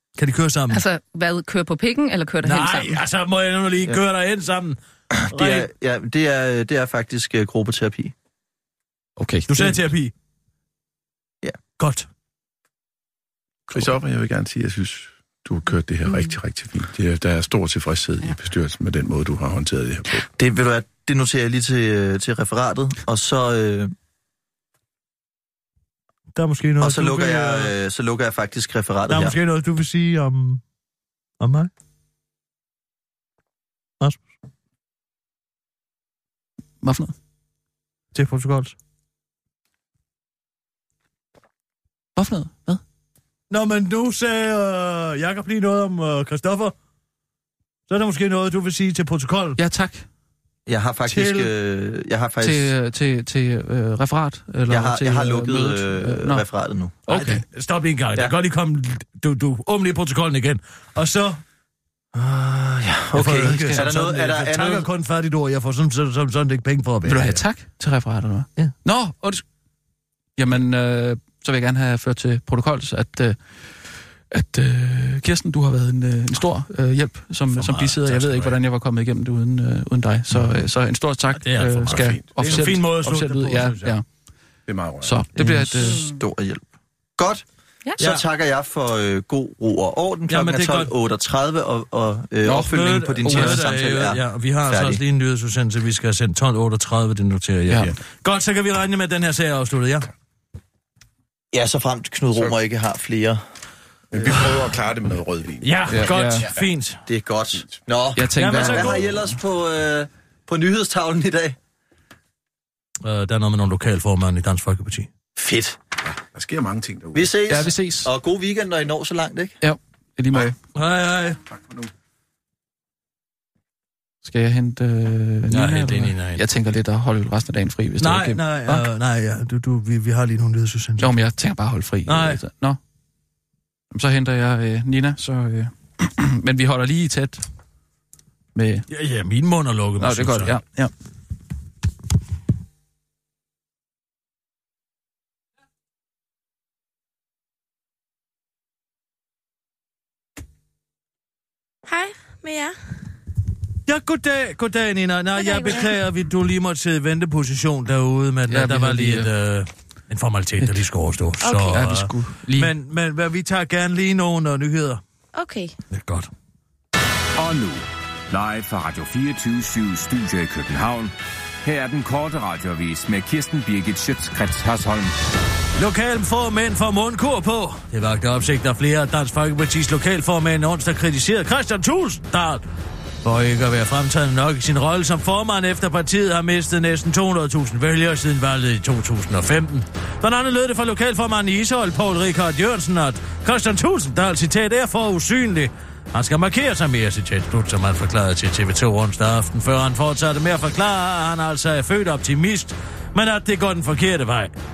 Kan de køre sammen? Altså, hvad, kører på pikken, eller kører derhen Nej, sammen? altså må jeg nu lige Ja. køre dig hen sammen. Det er, Ren- ja, det er, det er faktisk øh, gruppeterapi. Okay. Øh, Du sagde terapi? Ja. Godt. Christoffer, jeg vil gerne sige, at jeg synes, du har kørt det her mm. rigtig, rigtig fint. Det er, der er stor tilfredshed ja. i bestyrelsen med den måde, du har håndteret det her på. Det, ved du hvad, det noterer jeg lige til, øh, til referatet, og så, øh, Der er måske noget, og så, du lukker, vil, øh, jeg, øh, så lukker jeg faktisk referatet Der er her. måske noget, du vil sige om, om mig? Hvad for noget? Til protokollet? Hvad for noget? Hvad? Nå, men nu sagde øh, Jakob lige noget om øh, Christoffer. Så er der måske noget, du vil sige til protokollet. Ja, tak. Jeg har faktisk... Til- Øh, jeg har faktisk... Til, øh, til, til øh, referat? Eller jeg, har, til, jeg har øh, lukket mødet? øh, Nå, referatet nu. okay. Ej, det- stop lige en gang. Ja. Ja. Jeg kan godt lige komme... Du, du åbner lige protokollen igen. Og så... Uh, ja, okay. Jeg får ikke- Er der sådan, øh, noget... Er der jeg takker andet? kun færdigt ord. Jeg får som, som, som sådan ikke penge for at være. Vil du have tak til referatet, eller hvad? Ja. Nå, undskyld. Jamen, øh, så vil jeg gerne have ført til protokollet, at, øh, at øh, Kirsten, du har været en, øh, en stor øh, hjælp som, For som meget. bisidder. Tak Jeg skal ved du ikke, have. Mm. hvordan jeg var kommet igennem det uden, øh, uden dig. Så, øh, så en stor tak øh, Ja, det er for meget skal fint. en officielt, fin måde at slutte officielt det ud. på, Ja, synes jeg. ja. Det er meget rørende. Så det bliver et... Øh, Stor hjælp. Godt. Ja. Så Ja. takker jeg for øh, god ro og orden. Klokken Jamen, det er godt. er 12.38, og, og øh, Nå, opfølgningen på din mødet er- tjenestesamtale er... Ja, vi har altså færdig. også lige en nyhedsudsendelse. Vi skal have sendt 12.38, det noterer jeg. Ja. Ja. Godt, så kan vi regne med, at den her sag er afsluttet, ja? Ja, så fremt Knud Romer ikke har flere. Men vi prøver at klare det med noget rødvin. Ja, Ja. ja godt, Ja. ja. fint. Det er godt. Nå, jeg tænker, Jamen, hvad, så hvad god. har I ellers på, øh, på nyhedstavlen i dag? Uh, der er noget med nogle lokalformand i Dansk Folkeparti. Fedt. Der sker mange ting derude. Vi ses. ja, vi ses. Og god weekend, når I når så langt, ikke? Ja, i lige måde. Hej, hej. Skal jeg hente øh, Nina? Jeg er helt eller enig, hvad? nej. Jeg tænker lidt at holde resten af dagen fri, hvis det er Nej, okay. nej, Hva? øh, nej, ja. du, du, vi, vi har lige nogle nyhedsudsendelser. Altså, Jo, men jeg tænker bare at holde fri. Nej. Altså. Nå. Jamen, Så henter jeg øh, Nina, så øh, Men vi holder lige tæt med... Ja, ja, min mund er lukket. Nå, det er godt, ja. ja. Hej med jer. Ja, goddag, goddag Nina. Nej, Goddag, jeg goddag. beklager, at vi- du lige måtte sidde i venteposition derude, men Ja, ja, vi der var havde lige et, lige, øh, en formalitet, der lige skulle overstå. Okay. Så, Ja, vi øh, skulle lige... Men... Men, men hvad, vi tager gerne lige nogle øh, nyheder. Okay. Det er godt. Og nu, live fra Radio 24 Studio i København. Her er den korte radiovis med Kirsten Birgit Schøtzgrads Hasholm. Lokalen får mænd for mundkur på. Det vagte opsigt, da flere af Dansk Folkeparti's lokalformand onsdag kritiserede Christian Thuls start. For ikke at være fremtrædende nok i sin rolle som formand efter partiet har mistet næsten 200.000 vælgere siden valget i 2015. Blandt andet lød det fra lokalformanden i Ishøj, Poul Rikard Jørgensen, at Christian Thulsen, der citat er for usynlig. Han skal markere sig mere, citat slut, som han forklarede til TV2 onsdag aften, før han fortsatte med at forklare, at han altså er født optimist, men at det går den forkerte vej.